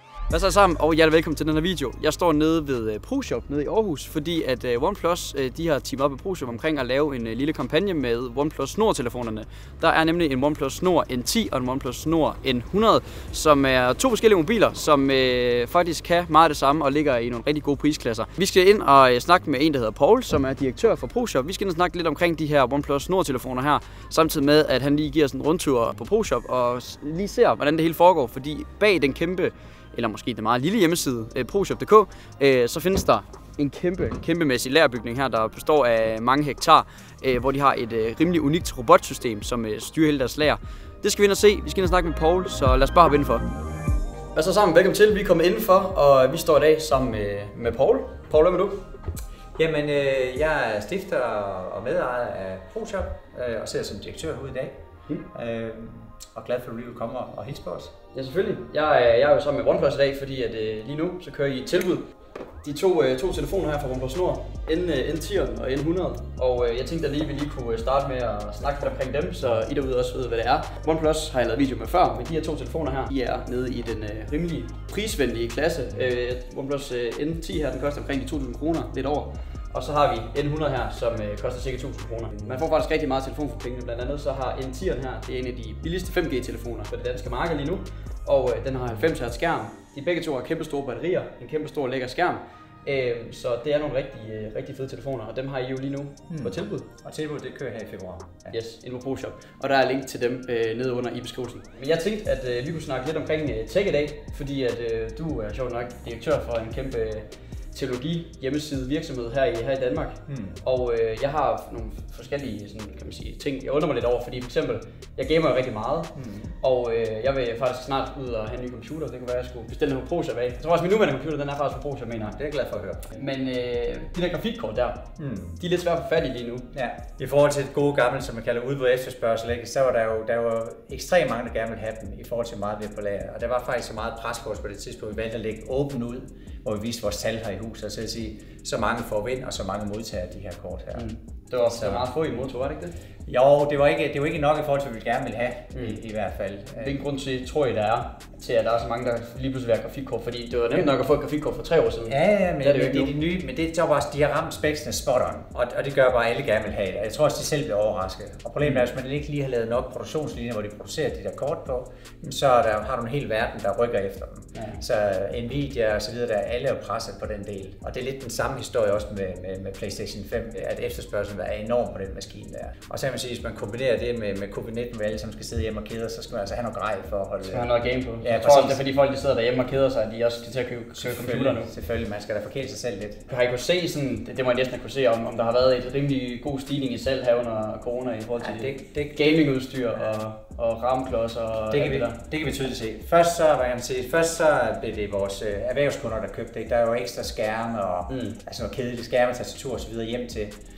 Hvad så sammen, og hjertelig velkommen til den her video. Jeg står nede ved øh, ProShop nede i Aarhus, fordi at øh, OnePlus øh, de har teamet op med ProShop omkring at lave en lille kampagne med OnePlus Nord-telefonerne. Der er nemlig en OnePlus Nord N10 og en OnePlus Nord N100, som er to forskellige mobiler, som øh, faktisk kan meget det samme og ligger i nogle rigtig gode prisklasser. Vi skal ind og snakke med en, der hedder Paul, som er direktør for ProShop. Vi skal ind og snakke lidt omkring de her OnePlus Nord-telefoner her, samtidig med, at han lige giver os en rundtur på ProShop og lige ser, hvordan det hele foregår, fordi bag den kæmpe eller måske den meget lille hjemmeside, øh, proshop.dk, øh, så findes der en kæmpe, kæmpemæssig lærbygning her, der består af mange hektar, øh, hvor de har et rimelig unikt robotsystem, som styrer hele deres lager. Det skal vi ind og se. Vi skal ind og snakke med Paul, så lad os bare hoppe indenfor. Hvad så sammen? Velkommen til. Vi er kommet indenfor, og vi står i dag sammen med, med Paul. Paul, hvem er du? Jamen, øh, jeg er stifter og medejer af ProShop, øh, og sidder som direktør herude i dag. Mm. Øh, og glad for, at du vil komme og hilse på os. Ja, selvfølgelig. Jeg er, jeg er jo sammen med OnePlus i dag, fordi at, øh, lige nu så kører I et tilbud. De to, øh, to telefoner her fra OnePlus Nord, N, øh, N10'eren og N100. Og øh, jeg tænkte at lige, vi lige kunne øh, starte med at snakke lidt omkring dem, så I derude også ved, hvad det er. OnePlus har jeg lavet video med før, men de her to telefoner her, de er nede i den øh, rimelig prisvenlige klasse. Øh, OnePlus øh, N10 her, den koster omkring de 2.000 kroner, lidt over. Og så har vi N100 her, som øh, koster ca. 1000 kroner. Man får faktisk rigtig meget telefon for pengene. Blandt andet så har N10'eren her, det er en af de billigste 5G-telefoner på det danske marked lige nu. Og øh, den har 90 Hz skærm. De begge to har kæmpe store batterier, en kæmpe stor lækker skærm. Øh, så det er nogle rigtig, øh, rigtig fede telefoner, og dem har I jo lige nu hmm. på tilbud. Og tilbud, det kører her i februar. Ja. Yes, inde på ProShop. Og der er link til dem øh, nede under i beskrivelsen. Men jeg tænkte, at øh, vi kunne snakke lidt omkring øh, tech i dag, fordi at øh, du er sjovt nok direktør for en kæmpe teologi hjemmeside virksomhed her i, her i Danmark. Hmm. Og øh, jeg har nogle forskellige sådan, kan man sige, ting, jeg undrer mig lidt over, fordi for eksempel, jeg gamer rigtig meget, hmm. og øh, jeg vil faktisk snart ud og have en ny computer. Det kunne være, at jeg skulle bestille en ProShop af. Jeg tror også, min nuværende computer, den er faktisk på ProShop, mener Det er jeg glad for at høre. Men øh, de der grafikkort der, hmm. de er lidt svært at få fat i lige nu. Ja, i forhold til et gode gamle, som man kalder udbud efterspørgsel, ikke? så var der jo, der var ekstremt mange, der gerne ville have dem i forhold til meget ved på lager. Og der var faktisk så meget pres på os på det tidspunkt, vi valgte at lægge åben ud, hvor vi viste vores tal her i huset, så at sige, så mange får vind, og så mange modtager de her kort her. Mm. Det var også så meget få i motor, var det ikke det? Jo, det var ikke, det var ikke nok i forhold til, hvad vi gerne ville have, mm. i, i hvert fald. Hvilken grund til, tror I, der er, til at der er så mange, der lige pludselig vil have grafikkort? Fordi det var nemt nok at få et grafikkort for tre år siden. Ja, ja, men det er, det, det er de nye, men det er bare, de har ramt spæksene spot on, og, og det gør bare, at alle gerne vil have det. Jeg tror også, de selv bliver overrasket. Og problemet er, at hvis man ikke lige har lavet nok produktionslinjer, hvor de producerer de der kort på, så der, har du en hel verden, der rykker efter dem. Ja. Så Nvidia og så videre, der alle er presset på den del. Og det er lidt den samme historie også med, med, med PlayStation 5, at efterspørgselen være enorm på den maskine der. Og så man sige, hvis man kombinerer det med, med covid-19, hvor alle som skal sidde hjemme og kede så skal man altså have noget grej for at holde Skal have noget game på. Ja, jeg tror også, det er fordi folk, der sidder derhjemme og keder sig, at de også skal til at købe, købe computer nu. Selvfølgelig, man skal da forkæle sig selv lidt. Har I kunne se sådan, det, det må jeg næsten kunne se, om, om der har været et rimelig god stigning i salg her under corona i forhold til Ja, ja, det- det- gamingudstyr og, og ramklodser og Det kan, vi, det det kan vi tydeligt se. Først så, hvad kan man sige, først så blev det vores øh, erhvervskunder, der købte det. Der er jo ekstra skærme og mm. altså noget kedelige skærme, tastatur og så videre hjem til.